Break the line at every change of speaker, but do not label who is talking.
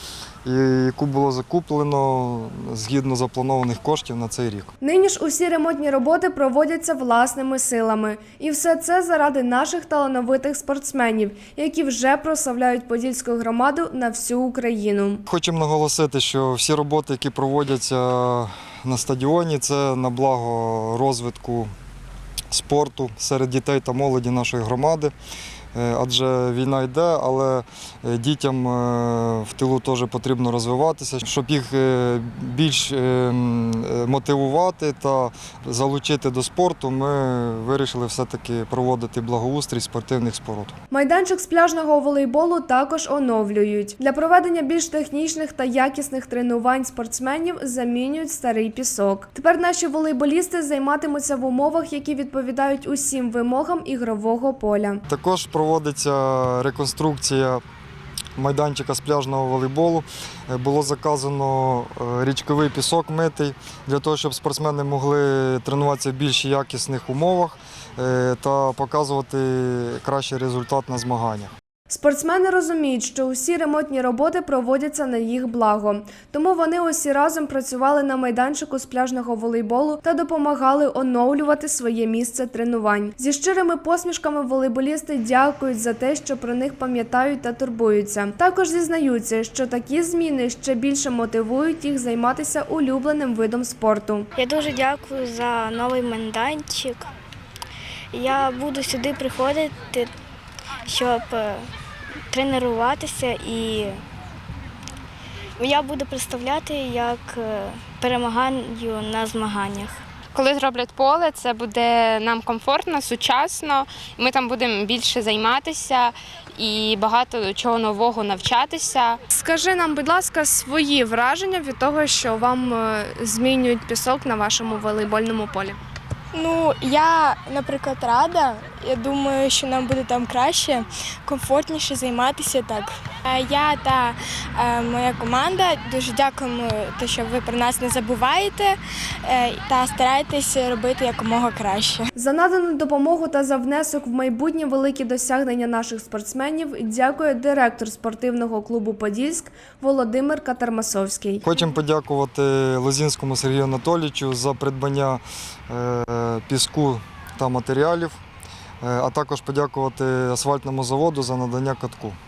яку було закуплено згідно запланованих коштів на цей рік.
Нині ж усі ремонтні роботи проводяться власними силами, і все це заради наших талановитих спортсменів, які вже прославляють подільську громаду на всю Україну.
Хочемо наголосити, що всі роботи, які проводяться на стадіоні, це на благо розвитку спорту серед дітей та молоді нашої громади. Е, Адже війна йде, але е, дітям е, в тилу теж потрібно розвиватися, щоб їх більш мотивувати та залучити до спорту. Ми вирішили все-таки проводити благоустрій спортивних споруд.
Майданчик з пляжного волейболу також оновлюють. Для проведення більш технічних та якісних тренувань спортсменів замінюють старий пісок. Тепер наші волейболісти займатимуться в умовах, які відповідають усім вимогам ігрового поля.
Також проводиться реконструкція майданчика з пляжного волейболу. Е, Було заказано е, річковий пісок митий для того, щоб спортсмени могли тренуватися в більш якісних умовах е, та показувати кращий результат на змаганнях.
Спортсмени розуміють, що усі ремонтні роботи проводяться на їх благо. Тому вони усі разом працювали на майданчику з пляжного волейболу та допомагали оновлювати своє місце тренувань. Зі щирими посмішками волейболісти дякують за те, що про них пам'ятають та турбуються. Також зізнаються, що такі зміни ще більше мотивують їх займатися улюбленим видом спорту.
Я дуже дякую за новий майданчик. Я буду сюди приходити, щоб е, тренуватися і я буду представляти, як е, перемагаю на змаганнях.
Коли зроблять поле, це буде нам комфортно, сучасно. Ми там будемо більше займатися і багато чого нового навчатися.
Скажи нам, будь ласка, свої враження від того, що вам е, змінюють пісок на вашому волейбольному полі.
Ну, я, наприклад, рада. Я думаю, що нам буде там краще, комфортніше займатися так. Е, Я та е, моя команда дуже дякуємо, те, що ви про нас не забуваєте е, та стараєтесь робити якомога краще.
За надану допомогу та за внесок в майбутнє великі досягнення наших спортсменів дякує директор спортивного клубу Подільськ Володимир Катармасовський.
Хочемо подякувати Лозінському Сергію Анатолійовичу за придбання е, піску та матеріалів, а також подякувати асфальтному заводу за надання катку.